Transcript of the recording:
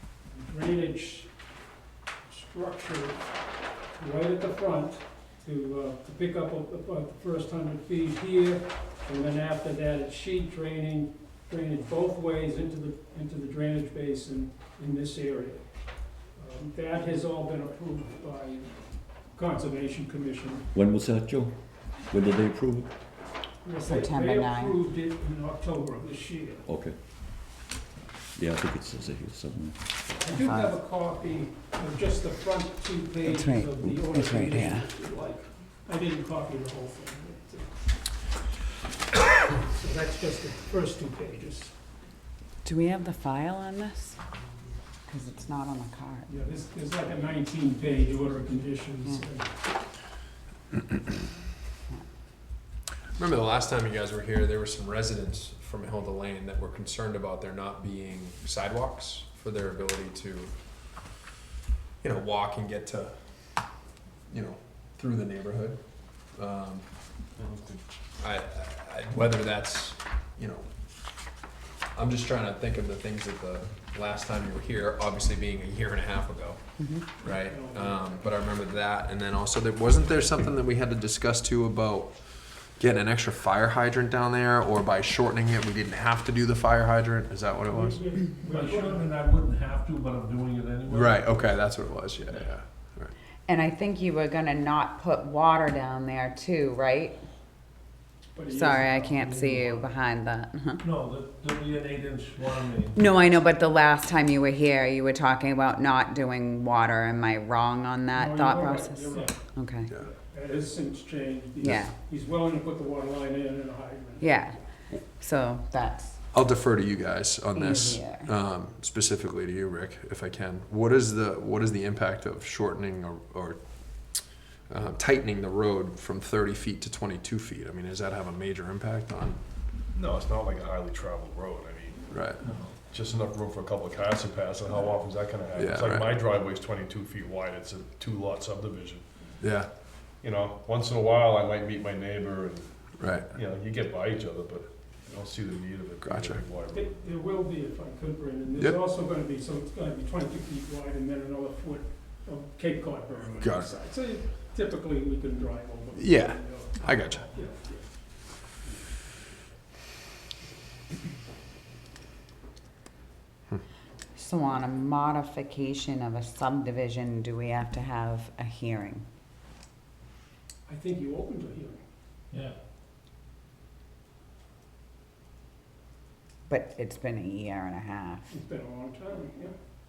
drainage structure right at the front to, uh, to pick up a- about the first hundred feet here. And then after that, it's sheet draining, drainage both ways into the, into the drainage basin in this area. Um, That has all been approved by Conservation Commission. When was that, Joe? When did they approve it? Yes, they- September 9. They approved it in October of this year. Okay. Yeah, I think it says it here somewhere. I do have a copy of just the front two pages It's right- of the order. it's right here. if you like. I didn't copy the whole thing. but, uh, So that's just the first two pages. Do we have the file on this? Because it's not on the card. Yeah, there's, there's like a nineteen-page order of conditions. Remember the last time you guys were here, there were some residents from Hilda Lane that were concerned about there not being sidewalks for their ability to, you know, walk and get to, you know, through the neighborhood. Um, I, I, I- whether that's, you know, I'm just trying to think of the things that the last time you were here, obviously being a year and a half ago, right? Um, but I remember that, and then also there wasn't there something that we had to discuss too about getting an extra fire hydrant down there, or by shortening it, we didn't have to do the fire hydrant. Is that what it was? Well, I shouldn't, and I wouldn't have to, but I'm doing it anyway. Right. Okay, that's what it was. Yeah, yeah. And I think you were gonna not put water down there too, right? But it is- Sorry, I can't see you behind that. No, there- there'll be an eight-inch water main. No, I know, but the last time you were here, you were talking about not doing water. Am I wrong on No, that thought you're right, process? you're right. Okay, yeah. It has since changed. He's- Yeah. He's willing to put the water line in and a hydrant. yeah. So that's, I'll defer to you guys on this, Easier. um, specifically to you, Rick, if I can. What is the what is the impact of shortening or, or uh, tightening the road from 30 feet to 22 feet? I mean, does that have a major impact on? No, it's not like a highly traveled road. I mean, Right. just enough room for a couple of cars to pass, and how often is that gonna happen? Yeah, It's like right. my driveway's twenty-two feet wide, it's a two-lot subdivision. Yeah. You know, once in a while, I might meet my neighbor, and, Right. you know, you get by each other, but I don't see the need of it. being a Gotcha. big wide road. It, there will be, if I could, Brendan, Yep. there's also gonna be, so it's gonna be twenty-two feet wide and then another foot of Cape Cod berm on Got the it. side. So you- typically, we can drive over. Yeah. I gotcha. Yeah, so on a modification of a subdivision, do we have to have a hearing? I think you opened a hearing. Yeah. But it's been a year and a half. It's been a long time, yeah.